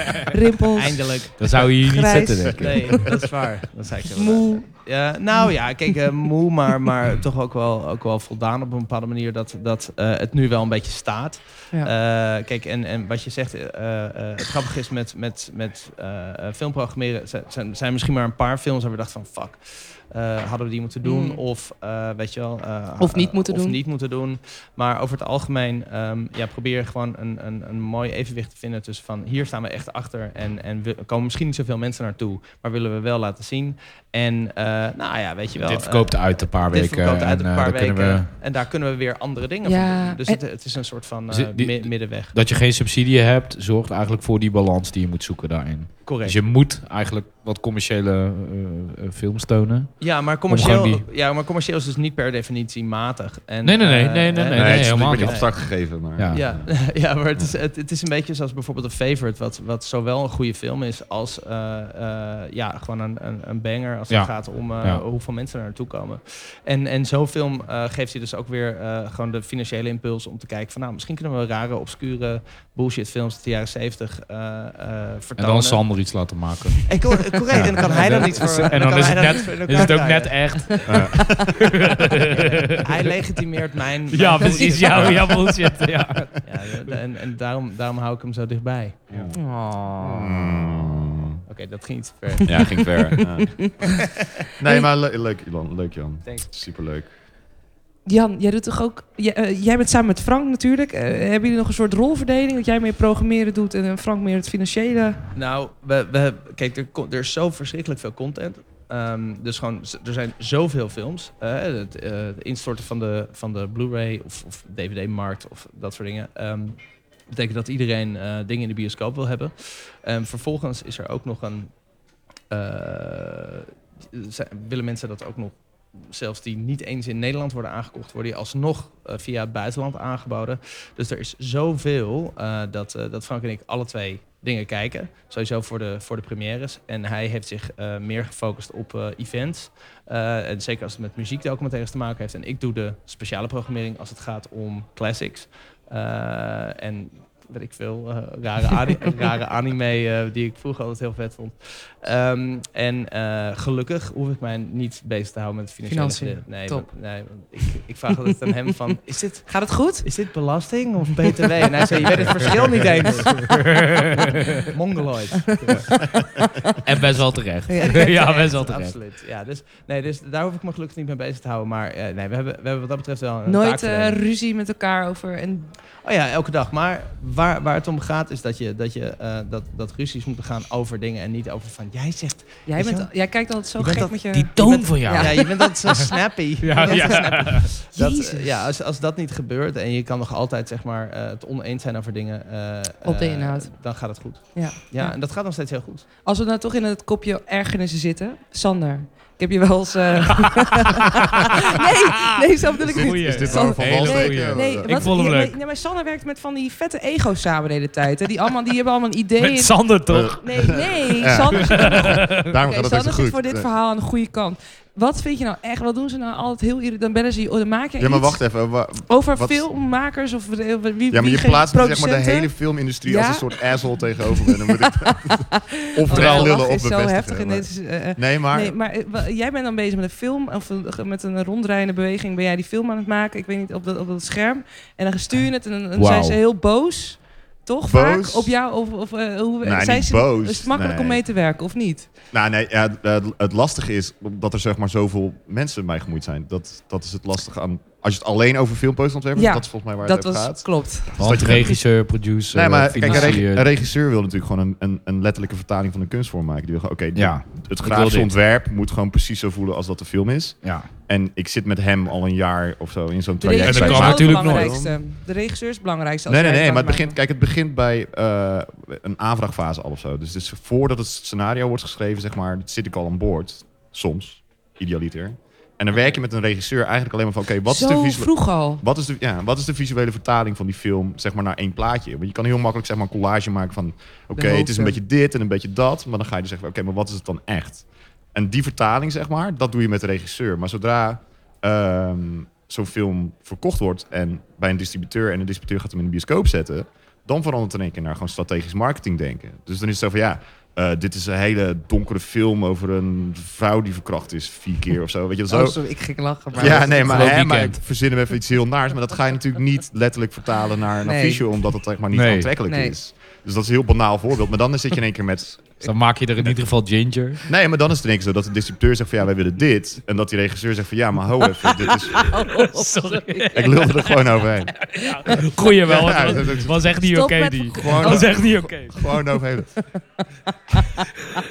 Rimpels, Eindelijk. Dan zou je hier niet Grijs. zitten, denk ik. Nee, dat is waar. Dat zei ik zo wel. moe. Ja, nou ja, kijk, eh, moe, maar, maar toch ook wel, ook wel voldaan op een bepaalde manier dat, dat eh, het nu wel een beetje staat. Ja. Eh, kijk, en, en wat je zegt, eh, eh, eh, het grappige is met, met, met eh, eh, filmprogrammeren, zijn- zijn, zijn misschien maar een paar films waar we dachten van fuck, eh, hadden we die moeten doen? Mm. Of eh, weet je wel, eh, Of niet eh, moeten of doen. niet moeten doen. Maar over het algemeen ehm, ja, probeer gewoon een, een, een mooi evenwicht te vinden tussen van hier staan we echt achter en, en we, er komen misschien niet zoveel mensen naartoe, maar willen we wel laten zien. En eh, nou ja, weet je wel. Dit verkoopt uit een paar eh, dit weken. verkoopt uit en, een eh, paar dan kunnen weken. we- En daar kunnen we weer andere dingen Ja, van doen. Dus en- het, het is een soort van eh, Dus die- mi- middenweg. Dat je geen subsidie hebt, zorgt eigenlijk voor die balans die je moet zoeken daarin. Correct. Dus je moet eigenlijk wat commerciële eh, eh, films tonen. Ja, maar commercieel, gewoon ja, maar commercieel is dus niet per definitie matig. En, Nee, nee, nee, eh, nee, nee, eh, nee, het is helemaal een beetje niet. abstract gegeven, maar... Ja. Ja, ja maar het is, het, het is een beetje zoals bijvoorbeeld een favorite, wat, wat zowel een goede film is als eh, eh, ja, gewoon een, een, een banger als Ja. het gaat om eh, Ja. hoeveel mensen er naartoe komen. En, en zo'n film eh, geeft je dus ook weer eh, gewoon de financiële impuls om te kijken van nou, misschien kunnen we rare, obscure bullshit films uit de jaren zeventig eh eh, En vertonen. dan Sander iets laten maken. En cor- correct, Ja. en dan kan hij dan niet voor. En kan dan is hij het, niet voor in net, is elkaar het ook draaien. net echt. Hij legitimeert mijn. Ja, mijn precies. bullshit. Ja, ja bullshit. Ja. Ja, en en daarom, daarom hou ik hem zo dichtbij. Ja. Oh. Oh. Hmm. Oké, dat ging iets te ver. Ja, ging ver. ja. Nee, maar le- leuk, Jan. Leuk, Jan. Thanks. Superleuk. Jan, jij doet toch ook. Jij, eh, jij bent samen met Frank natuurlijk. Eh, hebben jullie nog een soort rolverdeling? Dat jij meer programmeren doet en eh, Frank meer het financiële? Nou, we, we, kijk, er, ko- er is zo verschrikkelijk veel content. Ehm, dus gewoon, z- er zijn zoveel films. Eh, het eh, het instorten van de, van de Blu-ray of, of DVD-markt of dat soort dingen. Ehm, betekent dat iedereen eh, dingen in de bioscoop wil hebben. En vervolgens is er ook nog een. eh, zijn- willen mensen dat ook nog. Zelfs die niet eens in Nederland worden aangekocht, worden die alsnog eh, via het buitenland aangeboden. Dus er is zoveel eh, dat, eh, dat Frank en ik alle twee dingen kijken. Sowieso voor de, voor de premières. En hij heeft zich eh, meer gefocust op eh, events. Eh, en zeker als het met muziekdocumentaires te maken heeft. En ik doe de speciale programmering als het gaat om classics. Eh, en weet ik veel, eh, rare, ani- rare anime eh, die ik vroeger altijd heel vet vond. Ehm, en eh, gelukkig hoef ik mij niet bezig te houden met financiële... Financiën, gede- Nee, top. nee want ik, ik vraag altijd aan hem van, is dit, Gaat het goed? is dit belasting of BTW? En hij zei, je weet het verschil niet eens. Mongoloid. En best wel terecht. Ja. ja, best wel terecht. Absoluut. Ja, dus, nee, dus daar hoef ik me gelukkig niet mee bezig te houden. Maar eh, nee, we hebben, we hebben wat dat betreft wel een Nooit eh, taakverdeling. ruzie met elkaar over en Oh ja, elke dag. Maar waar, waar het om gaat is dat, je, dat, je, eh, dat, dat ruzies moeten gaan over dingen en niet over van jij zegt. jij, Weet je bent, jij kijkt altijd zo Je bent gek dat- met je... Die toon bent- van jou. Ja, je bent altijd zo snappy. Ja, Je bent ja. zo snappy. Dat, eh, Jezus. ja, als, als dat niet gebeurt en je kan nog altijd zeg maar, eh, het oneens zijn over dingen. eh, Op de eh, inhoud. Dan gaat het goed. Ja. Ja, Ja. en dat gaat nog steeds heel goed. Als we nou toch in het kopje ergernissen zitten. Sander, ik heb je wel eens... eh, nee, nee, zo bedoel ik niet. Goeie. Is dit Sander- waar van wal Nee, steken? Nee, Eh, Ik vond hem ja, leuk. maar- Nee, maar Sander werkt met van die vette ego's samen de hele tijd. Hè? Die, allemaal, die hebben allemaal een idee. Met Sander toch? nee, nee, Ja. Sander zit Daarom Oké, gaat Eh, het ook zo Sander zit goed. voor dit Eh, verhaal aan de goede kant. Wat vind je nou echt? Wat doen ze nou altijd heel irritant? Dan bellen ze je, oh, dan maak je Ja, maar iets wacht even. wa- over wat- filmmakers of wie wie- Ja, maar je wie- plaatst zeg maar de producenten. hele filmindustrie Ja? als een soort asshole tegenover me. Dan moet ik of Oh, terwijl de lullen lach of is zo bevestigen, heftig. In maar- dit, eh, eh, Nee, maar... nee, maar eh, wa- jij bent dan bezig met een film of een- ge- met een ronddraaiende beweging. Ben jij die film aan het maken? Ik weet niet op dat, op dat scherm. En dan stuur je het en dan, dan Wauw. zijn ze heel boos. Toch Boos? vaak op jou? Of, of, eh, hoe, Nee, zijn niet ze, boos. Is het makkelijk om Nee. mee te werken of niet? Nou, nee, ja, het- het- het lastige is dat er zeg maar zoveel mensen mij gemoeid zijn. Dat, dat is het lastige aan... Als je het alleen over filmpoostontwerpen, Ja, dat is volgens mij waar Dat het over was, gaat. klopt. Want regisseur, producer, Nee, maar kijk, een, reg- financier. een regisseur wil natuurlijk gewoon een, een, een letterlijke vertaling van een kunstvorm maken. Die wil gewoon, oké, Ja, d- het wil grafische dit. ontwerp moet gewoon precies zo voelen als dat de film is. ja. En ik zit met hem al een jaar of zo in zo'n De traject. dat regisseur bij is kan wel Maarten. het natuurlijk nooit. belangrijkste. De regisseur is het belangrijkste. als Nee, nee, jij nee, maar het kan het begint, kijk, het begint bij eh, een aanvraagfase al of zo. Dus, dus voordat het scenario wordt geschreven, zeg maar, zit ik al aan boord. Soms, idealiter. En dan werk je met een regisseur eigenlijk alleen maar van, oké, wat is Zo de visuele... vroeg al. Wat is, de, ja, wat is de visuele vertaling van die film zeg maar, naar één plaatje? Want je kan heel makkelijk zeg maar, een collage maken van... oké, De het is een hoofden. beetje dit en een beetje dat. Maar dan ga je dus zeggen, oké, maar wat is het dan echt? En die vertaling, zeg maar, dat doe je met de regisseur. Maar zodra ehm, zo'n film verkocht wordt en bij een distributeur... en de distributeur gaat hem in de bioscoop zetten... dan verandert het in één keer naar gewoon strategisch marketing denken. Dus dan is het zo van, ja, eh, dit is een hele donkere film... over een vrouw die verkracht is vier keer of zo. Weet je, wel, zo, Oh, sorry, ik ging lachen. Maar ja, nee, maar, Gewoon hè, maar weekend. ik verzin hem even iets heel naars. Maar dat ga je natuurlijk niet letterlijk vertalen naar een Nee. affiche, omdat het zeg maar niet Nee. aantrekkelijk Nee. is. Dus dat is een heel banaal voorbeeld. Maar dan zit je in één keer met. Dus dan maak je er in ieder geval ginger. Nee, maar dan is het in één keer zo dat de distributeur zegt van ja, wij willen dit. En dat die regisseur zegt van ja, maar ho even. Dit is... Sorry. Ik lulde er gewoon overheen. Goeie wel, want Ja, dat dat was, is- echt niet oké Stop met die. verkopen. Dat was echt niet oké. Gewoon overheen.